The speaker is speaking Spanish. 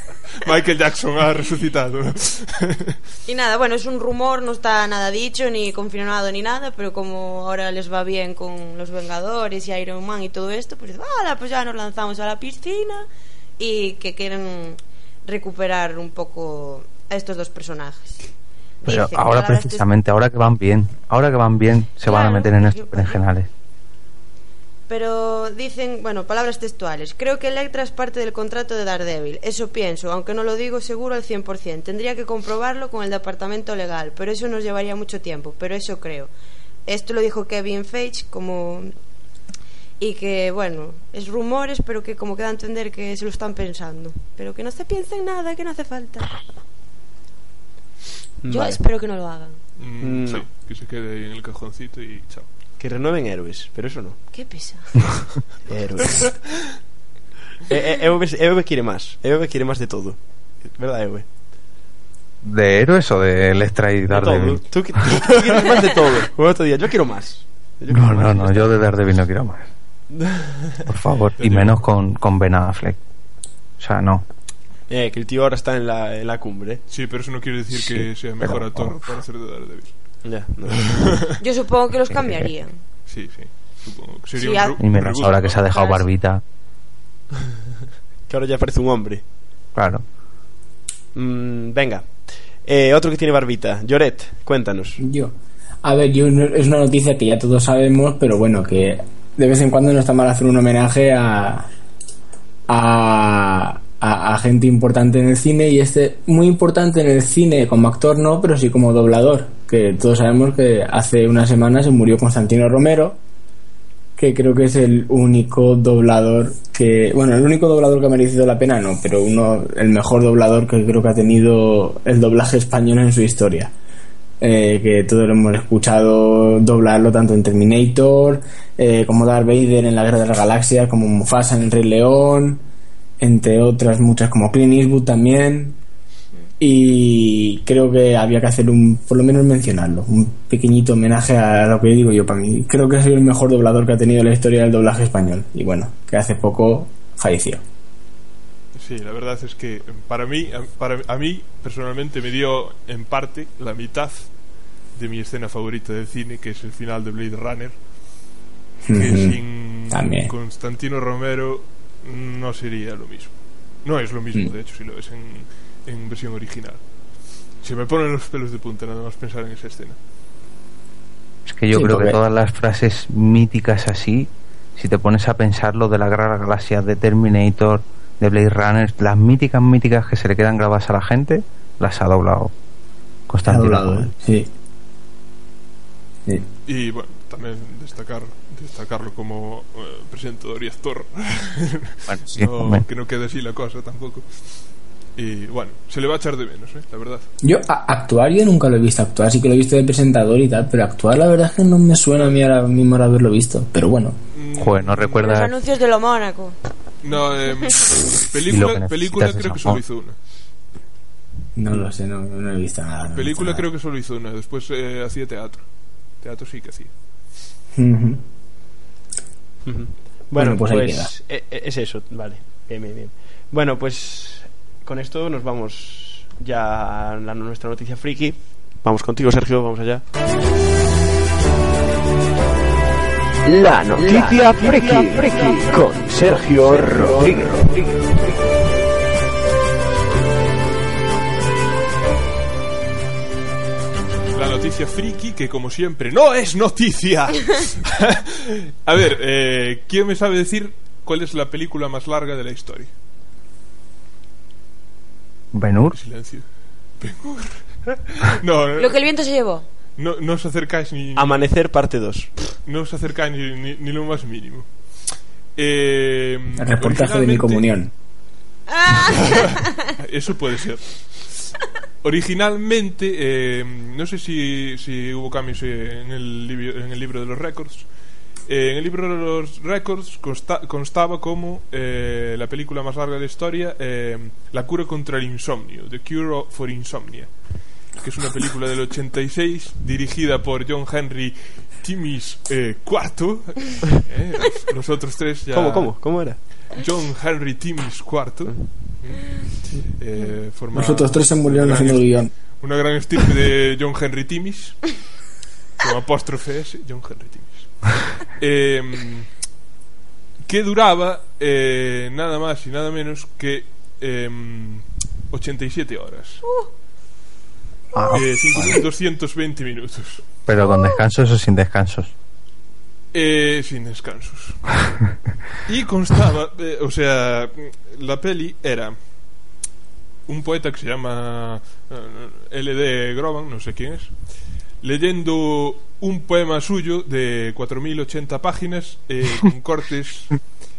Michael Jackson ha resucitado. Y nada, bueno, es un rumor, no está nada dicho, ni confirmado, ni nada, pero como ahora les va bien con los Vengadores y Iron Man y todo esto, pues "Hala, pues ya nos lanzamos a la piscina y que quieren recuperar un poco a estos dos personajes. Pero Dicen, ahora palabras test- precisamente, ahora que van bien, ahora que van bien, se van a Claro, meter en estos yo- berenjenales. Pero dicen, bueno, palabras textuales. Creo que Electra es parte del contrato de Daredevil. Eso pienso, aunque no lo digo seguro al 100%. Tendría que comprobarlo con el departamento legal, pero eso nos llevaría mucho tiempo. Pero eso creo. Esto lo dijo Kevin Feige como... Y que, bueno, es rumores, pero que como queda a entender que se lo están pensando. Pero que no se piensen nada, que no hace falta. Yo Vale. espero que no lo hagan. Mm, No. sí, que se quede ahí en el cajoncito y chao. Que renueven héroes, pero eso no. Qué pesa. Héroes. Eh, eh, EV EV quiere más. EV quiere más de todo. ¿Verdad, EV? ¿De héroes o de Electra y De todo. Daredevil? Tú, qui- tú- tú quieres más de todo. Como otro día, yo quiero más. Yo quiero No, más. no, no, yo de Daredevil no quiero más. Por favor, y menos con, con Ben Affleck. O sea, no. Eh, que el tío ahora está en la, en la cumbre. Sí, pero eso no quiere decir Sí, que sea pero- mejor actor para hacer de Daredevil. Ya, no. Yo supongo que los cambiarían. Sí, sí. Supongo que Sí, sería ha- un ru- Y un menos reboot, ahora que ¿no? se ha dejado barbita. Que ahora ya parece un hombre. Claro. Mm, venga. Eh, otro que tiene barbita. Lloret, cuéntanos. Yo. A ver, yo no- es una noticia que ya todos sabemos, pero bueno, que de vez en cuando no está mal hacer un homenaje a. a. a, a gente importante en el cine y este muy importante en el cine como actor no, pero sí como doblador, que todos sabemos que hace una semana se murió Constantino Romero, que creo que es el único doblador que, bueno, el único doblador que ha merecido la pena no, pero uno el mejor doblador que creo que ha tenido el doblaje español en su historia eh, que todos lo hemos escuchado doblarlo tanto en Terminator, eh, como Darth Vader en la Guerra de las Galaxias, como Mufasa en El Rey León, entre otras muchas como Clint Eastwood también. Y creo que había que hacer un, por lo menos mencionarlo, un pequeñito homenaje a lo que digo yo para mí. Creo que es el mejor doblador que ha tenido la historia del doblaje español. Y bueno, que hace poco falleció. Sí, la verdad es que em, para mí, a- para, a mí personalmente me dio en parte la mitad de mi escena favorita del cine, que es el final de Blade Runner, que Ujú. sin También. Constantino Romero no sería lo mismo. No es lo Mm. mismo, de hecho, si lo ves en, en versión original. Se me ponen los pelos de punta nada más pensar en esa escena. Es que yo Sí, creo que porque- todas las frases míticas así, si te pones a pensarlo de la Guerra de las Galaxias, de Terminator, de Blade Runner, las míticas míticas que se le quedan grabadas a la gente, las ha doblado. Constantino. Romero. Sí. ¿eh? Sí. Y bueno, también destacar destacarlo como eh, presentador y actor. Bueno, Ah, sí, no, hombre. que no quede así la cosa tampoco. Y bueno, se le va a echar de menos, ¿eh? la verdad. Yo a- actuar yo nunca lo he visto actuar, sí que lo he visto de presentador y tal, pero actuar la verdad es que no me suena a mí ahora mismo ahora haberlo visto, pero bueno. Mm, Joder, no Los recuerda. anuncios de lo Mónaco. No, eh, Y lo que película, película necesitas es creo que solo amor. hizo una. No lo sé, no, no he visto nada. Ah, Película creo que solo hizo una, después eh, hacía teatro. Teatro sí que hacía. que... Ujú. Bueno, Bueno, pues, pues ahí queda. eh, eh, es eso, vale. Bien, bien, bien. Bueno, pues con esto nos vamos ya a la- nuestra noticia friki. Vamos contigo, Sergio, vamos allá. La noticia friki, friki con Sergio Rodríguez. La noticia friki que como siempre no es noticia. A ver, eh, ¿quién me sabe decir cuál es la película más larga de la historia? Benur, Silencio. Benhur. No, no, Lo que el viento se llevó. no, no os acercáis ni, Amanecer parte 2. no os acercáis ni, ni- ni lo más mínimo. Eh, El reportaje de mi originalmente- comunión. Eso puede ser. Originalmente, eh, no sé si, si hubo cambios eh, en el, libio- en el libro de los récords. Eh, en el libro de los récords consta- constaba como eh, la película más larga de la historia, eh, La cura contra el insomnio, The Cure for Insomnia, que es una película del 86 dirigida por John Henry Timmis eh, IV. Eh, los, los otros tres ya. ¿Cómo, cómo? ¿Cómo era? John Henry Timmis IV. Eh, forma- Nosotros tres se murieron una gran haciendo est- guión. Una gran estirpe de John Henry Timmis. Con apóstrofe S, John Henry Timmis. Eh, que duraba eh, nada más y nada menos que eh, 87 horas. Eh, 5.220 minutos. pero con descansos o sin descansos. Eh, sin descansos. Y constaba, eh, o sea, la peli era un poeta que se llama eh, L.D. Groban, no sé quién es, leyendo un poema suyo de 4.080 páginas eh, con cortes